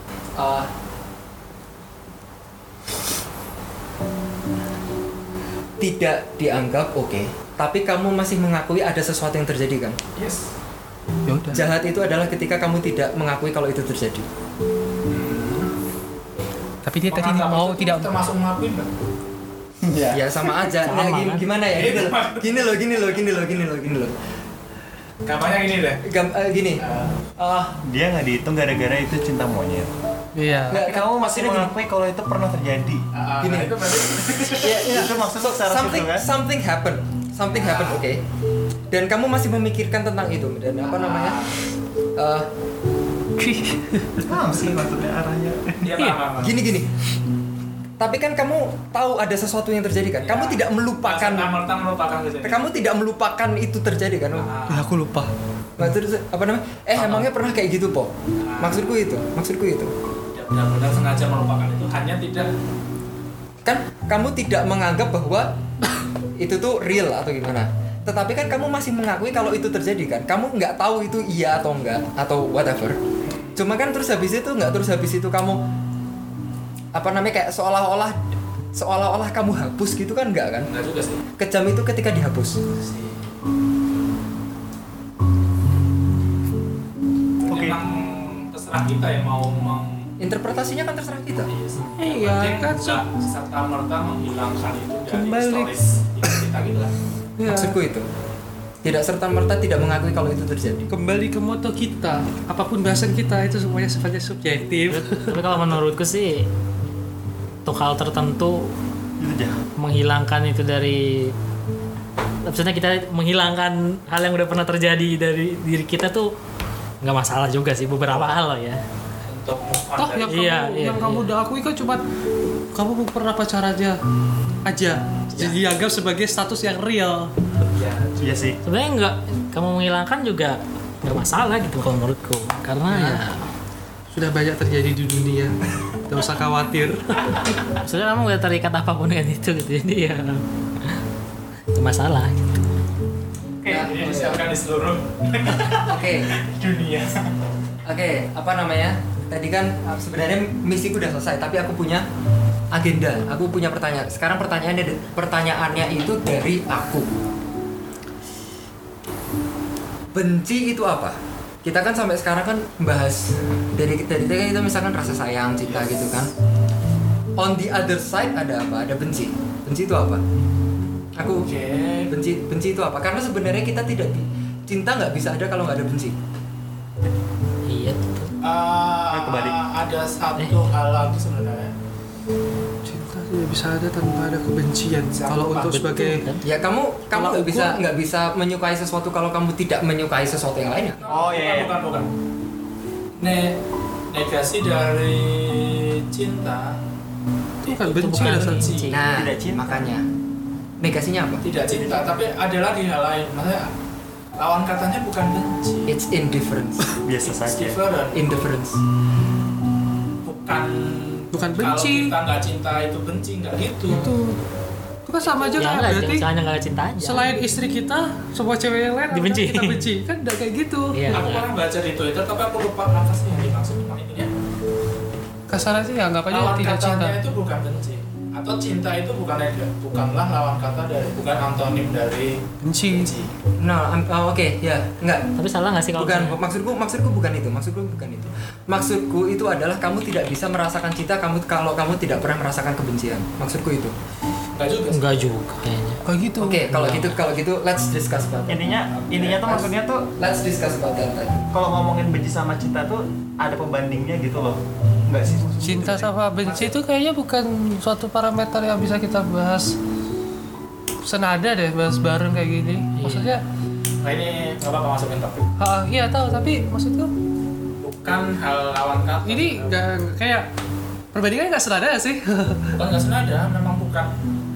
Ah, tidak dianggap oke, tapi kamu masih mengakui ada sesuatu yang terjadi kan? Yes. ya udah Jahat itu adalah ketika kamu tidak mengakui kalau itu terjadi. tapi dia tadi mau tidak termasuk mengakuin nggak? Ya sama aja. Sama, Nah, gini- kan? gimana ya? Gini loh, gini loh, gini loh, gini loh, gini loh, gini loh. Kampanye ini deh. Gam- eh, gini. Ah, Dia nggak dihitung gara-gara itu cinta monyet. Iya nggak, Tapi kamu masih mengakui kalau itu pernah terjadi. Gini. Nah, itu berarti Ya, ya. Itu maksudnya So, secara something, situ kan? something happen, something happen, oke. Dan kamu masih memikirkan tentang itu dan apa namanya? Eh, Paham sih maksudnya arahnya. dia paham, paham. gini gini. Tapi kan kamu tahu ada sesuatu yang terjadi kan? Kamu Ya. tidak melupakan, Merta melupakan kejadian. kamu tidak melupakan itu terjadi kan? Ah, ya aku lupa terus apa namanya? Eh emangnya pernah kayak gitu po? Maksudku itu, maksudku itu. Benar-benar sengaja melupakan itu hanya tidak kan kamu tidak menganggap bahwa itu tuh real atau gimana? Tetapi kan kamu masih mengakui kalau itu terjadi kan? Kamu nggak tahu itu iya atau enggak atau whatever. Cuma kan terus habis itu nggak terus habis itu kamu apa namanya kayak seolah-olah seolah-olah kamu hapus gitu kan enggak kan? Enggak juga sih. kejam itu ketika dihapus. Oke. Memang terserah kita ya mau mau interpretasinya kan terserah kita Iya, kan, kan serta merta menghilangkan itu dari Kembali. stories hidup kita gitu kan. Iya. maksudku itu tidak serta merta tidak mengakui kalau itu terjadi. Kembali ke moto kita, apa pun bahasan kita itu semuanya sifatnya subjektif. Tapi kalau menurutku sih untuk hal tertentu Itu jahat. menghilangkan itu dari maksudnya kita menghilangkan hal yang udah pernah terjadi dari diri kita tuh nggak masalah juga sih beberapa hal loh ya untuk move on Toh dari- yang Iya, kamu iya, yang kamu iya. udah akui kan cuma kamu pernah pacaran aja aja. Jadi dianggap sebagai status yang real. ya, Iya sih. sebenarnya nggak kamu menghilangkan juga nggak masalah gitu kalau menurutku karena ya Sudah banyak terjadi di dunia. Gak usah khawatir. maksudnya kamu nggak terikat apa pun dengan itu gitu jadi ya nggak masalah gitu. Oke, ini disiapkan di seluruh Oke, dunia. oke, apa namanya? Tadi kan uh, sebenarnya misiku udah selesai, tapi aku punya agenda. Aku punya pertanyaan. Sekarang pertanyaannya pertanyaannya itu dari aku. Benci itu apa? Kita kan sampai sekarang kan bahas dari dari tadi kita misalkan rasa sayang, cinta gitu kan. On the other side ada apa? Ada benci. Benci itu apa? Aku Oke. benci benci itu apa? Karena sebenarnya kita tidak cinta nggak bisa ada kalau nggak ada benci. Iya betul. Eh, kebalik. ada satu hal lagi sebenarnya. Cinta tidak bisa ada tanpa ada kebencian. Siapa? Kalau untuk Betul, sebagai kan? Ya kamu kamu nggak bisa nggak bisa menyukai sesuatu kalau kamu tidak menyukai sesuatu yang lainnya. Oh, iya, iya. Bukan, bukan. Ne negasi dari cinta itu kan itu benci bukan benci. Nah, Tidak cinta. makanya negasinya apa? Tidak cinta, tapi ada lagi hal lain. Maksudnya lawan katanya bukan benci. It's indifference. Biasa It's saja. different. Indifference. Bukan Bukan Kalau benci. kita nggak cinta itu benci nggak gitu. Itu itu kan sama aja ya kan nggak berarti hanya nggak cinta aja selain istri kita semua cewek yang lain Dibenci. kita benci kan udah kayak gitu Iya. Aku pernah baca di Twitter, tapi aku lupa apa sih yang dimaksud sama ininya. kasarnya sih ya anggap aja lawan tidak cinta katanya itu bukan benci atau cinta itu bukan bukanlah lawan kata dari bukan antonim dari benci benci No, I'm- oh, oke, ya, enggak. tapi salah nggak sih kalau Bukan, misalnya- maksudku maksudku bukan itu. Maksudku bukan itu. Maksudku itu adalah kamu tidak bisa merasakan cinta kamu kalau kamu tidak pernah merasakan kebencian. Maksudku itu. Enggak juga enggak juga kayaknya kayak gitu Oke, kalau Enggak. gitu kalau gitu let's discuss about that. Intinya intinya tuh maksudnya tuh Let's discuss about that. tadi. kalau ngomongin benci sama cinta tuh ada pembandingnya gitu loh. Enggak sih? cinta sama benci itu kayaknya bukan suatu parameter yang bisa kita bahas senada deh bahas bareng kayak gini maksudnya nah ini nggak apa-apa masukin topik ah, iya tahu tapi maksudku bukan hal lawan kata ini nggak kayak perbandingannya nggak senada sih bukan nggak senada memang bukan